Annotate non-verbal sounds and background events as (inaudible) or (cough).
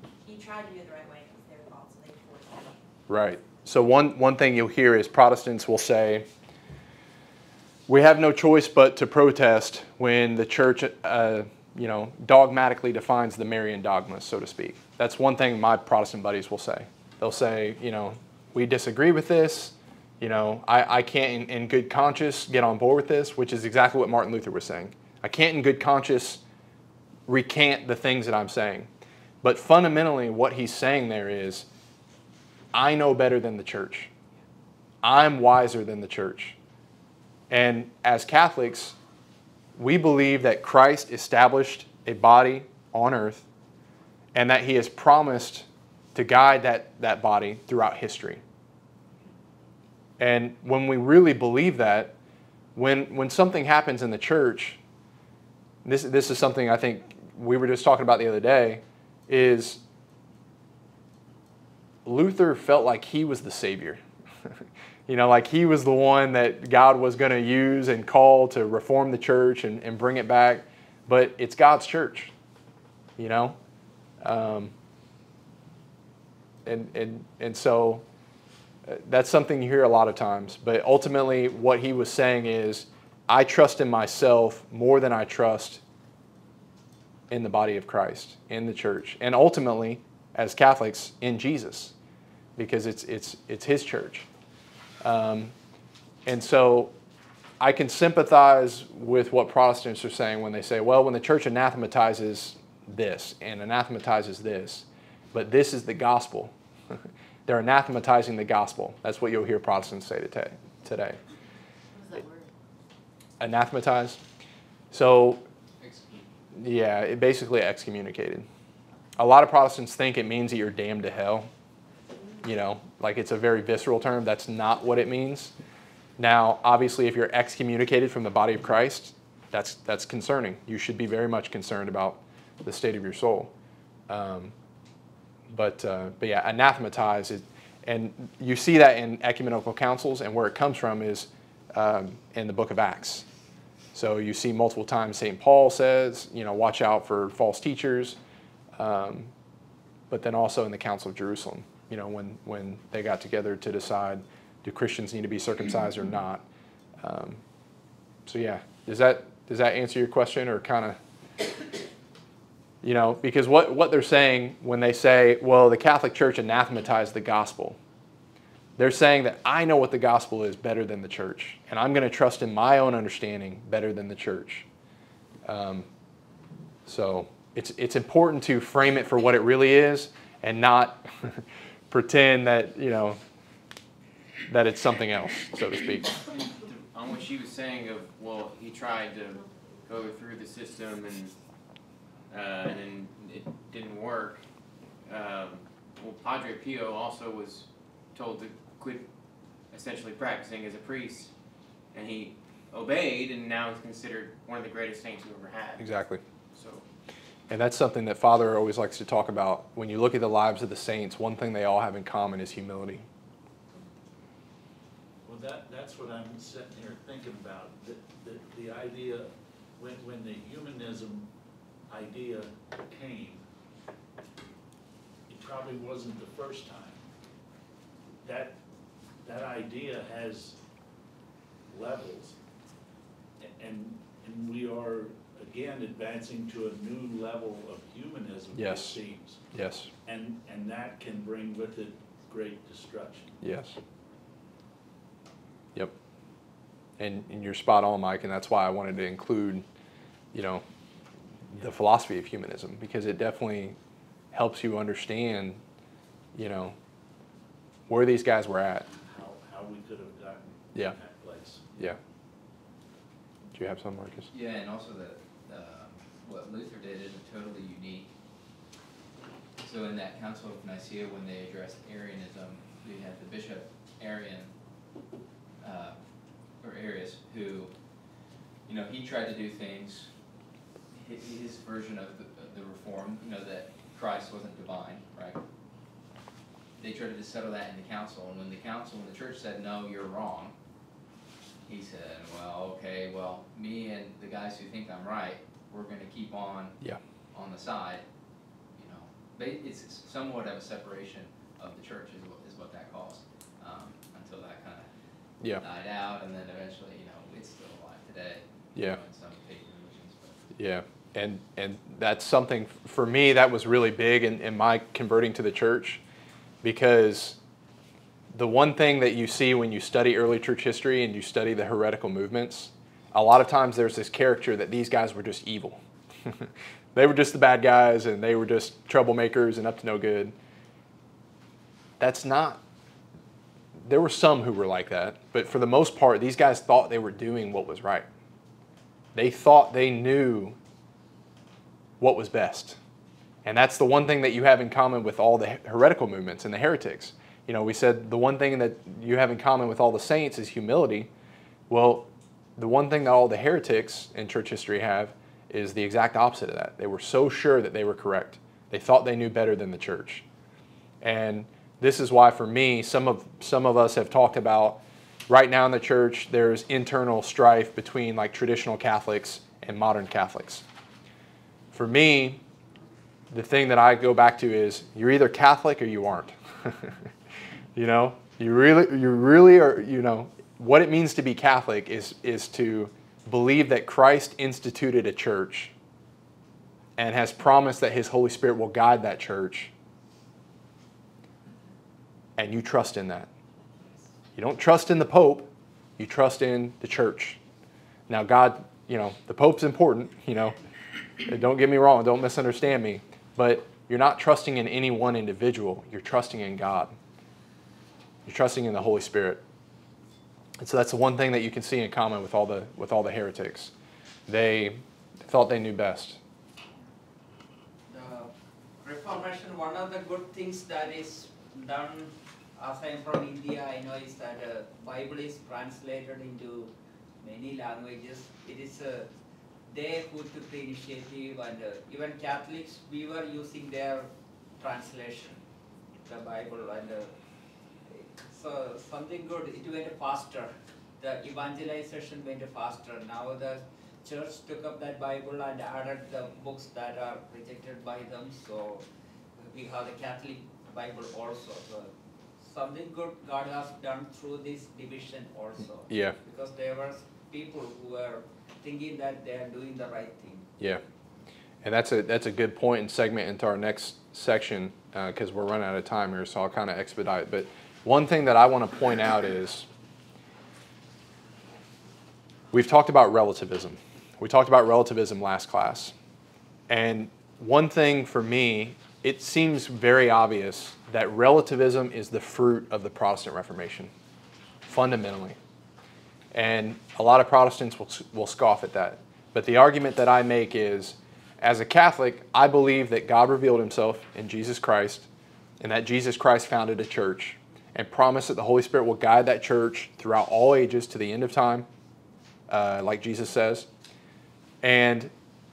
He tried to do it the right way, it was their fault, so they forced it. Right. So one one thing you'll hear is Protestants will say, "We have no choice but to protest when the church, uh, you know, dogmatically defines the Marian dogmas, so to speak." That's one thing my Protestant buddies will say. They'll say, you know, we disagree with this. You know, I, I can't in, in good conscience get on board with this, which is exactly what Martin Luther was saying. I can't in good conscience recant the things that I'm saying. But fundamentally, what he's saying there is, I know better than the church. I'm wiser than the church. And as Catholics, we believe that Christ established a body on earth and that he has promised to guide that, that body throughout history. And when we really believe that, when, when something happens in the church, this, this is something I think we were just talking about the other day, is Luther felt like he was the savior. (laughs) you know, like he was the one that God was going to use and call to reform the church and, and bring it back. But it's God's church, you know? Um, and, and, and so uh, that's something you hear a lot of times. But ultimately, what he was saying is, I trust in myself more than I trust in the body of Christ, in the church, and ultimately, as Catholics, in Jesus, because it's, it's, it's his church. Um, and so I can sympathize with what Protestants are saying when they say, well, when the church anathematizes this and anathematizes this, but this is the gospel. (laughs) They're anathematizing the gospel. That's what you'll hear Protestants say today. today. What that word? Anathematize. So, yeah, it basically excommunicated. A lot of Protestants think it means that you're damned to hell. You know, like it's a very visceral term. That's not what it means. Now, obviously, if you're excommunicated from the body of Christ, that's that's concerning. You should be very much concerned about the state of your soul. Um, but uh, but yeah, anathematize is, and you see that in ecumenical councils, and where it comes from is um, in the Book of Acts. So you see multiple times St. Paul says, you know, watch out for false teachers, um, but then also in the Council of Jerusalem, you know, when when they got together to decide do Christians need to be circumcised or not. Um, so yeah, does that does that answer your question or kind of you know, because what, what they're saying when they say, well, the Catholic Church anathematized the gospel, they're saying that I know what the gospel is better than the church, and I'm going to trust in my own understanding better than the church. Um, so it's, it's important to frame it for what it really is and not (laughs) pretend that, you know, that it's something else, so to speak. On what she was saying of, well, he tried to go through the system and uh, and it didn't work. Um, well, Padre Pio also was told to quit essentially practicing as a priest, and he obeyed, and now he's considered one of the greatest saints we ever had. Exactly. So, And that's something that Father always likes to talk about. When you look at the lives of the saints, one thing they all have in common is humility. Well, that, that's what I'm sitting here thinking about, the, the, the idea, when, when the humanism idea came, it probably wasn't the first time. That, that idea has levels, and, and we are, again, advancing to a new level of humanism, it Yes. seems. Yes, And, and that can bring with it great destruction. yes. Yep. And, and you're spot on, Mike, and that's why I wanted to include, you know, the philosophy of humanism because it definitely helps you understand, you know, where these guys were at. How, how we could have gotten Yeah. in that place. Yeah. Do you have some, Marcus? Yeah, and also that, um, what Luther did isn't totally unique. So in that Council of Nicaea, when they addressed Arianism, we had the Bishop Arian, uh, or Arius, who, you know, he tried to do things, his, his version of the, of the reform, you know, that Christ wasn't divine, right? They tried to settle that in the council, and when the council, and the church said, no, you're wrong, he said, well, okay, well, me and the guys who think I'm right, we're gonna keep on Yeah. on the side, you ba- it's somewhat of a separation of the church is what, is what that caused. Um, until that kind of Yeah. died out, and then eventually, you know, it's still alive today. you Yeah. know, In some faith religions, but. Yeah, and and that's something for me that was really big in, in my converting to the church, because the one thing that you see when you study early church history and you study the heretical movements, a lot of times there's this character that these guys were just evil. (laughs) they were just the bad guys and they were just troublemakers and up to no good. That's not. There were some who were like that, but for the most part, these guys thought they were doing what was right. They thought they knew what was best. And that's the one thing that you have in common with all the heretical movements and the heretics. You know, we said the one thing that you have in common with all the saints is humility. Well, the one thing that all the heretics in church history have is the exact opposite of that. They were so sure that they were correct. They thought they knew better than the church. And this is why for me, some of some of us have talked about right now in the church there's internal strife between like traditional Catholics and modern Catholics. For me, the thing that I go back to is you're either Catholic or you aren't. (laughs) you know, you really you really are, you know, what it means to be Catholic is is to believe that Christ instituted a church and has promised that his Holy Spirit will guide that church. And you trust in that. You don't trust in the Pope, you trust in the church. Now, God, you know, the Pope's important, you know. Don't get me wrong, don't misunderstand me. But you're not trusting in any one individual, you're trusting in God. You're trusting in the Holy Spirit. And so that's the one thing that you can see in common with all the with all the heretics. They thought they knew best. The Reformation, one of the good things that is done, as I'm from India, I know is that uh, Bible is translated into many languages. It is uh, they who took the initiative and uh, even Catholics, we were using their translation, the Bible and uh, so something good, it went faster. The evangelization went faster. Now the church took up that Bible and added the books that are rejected by them. So we have the Catholic Bible also. So something good God has done through this division also. Yeah, Because there were people who were thinking that they are doing the right thing. yeah. And that's a that's a good point and segment into our next section uh, because we're running out of time here, so I'll kind of expedite. But one thing that I want to point out is we've talked about relativism. We talked about relativism last class. And one thing for me, it seems very obvious that relativism is the fruit of the Protestant Reformation, fundamentally. And a lot of Protestants will, will scoff at that. But the argument that I make is as a Catholic, I believe that God revealed himself in Jesus Christ and that Jesus Christ founded a church and promised that the Holy Spirit will guide that church throughout all ages to the end of time, uh, like Jesus says. And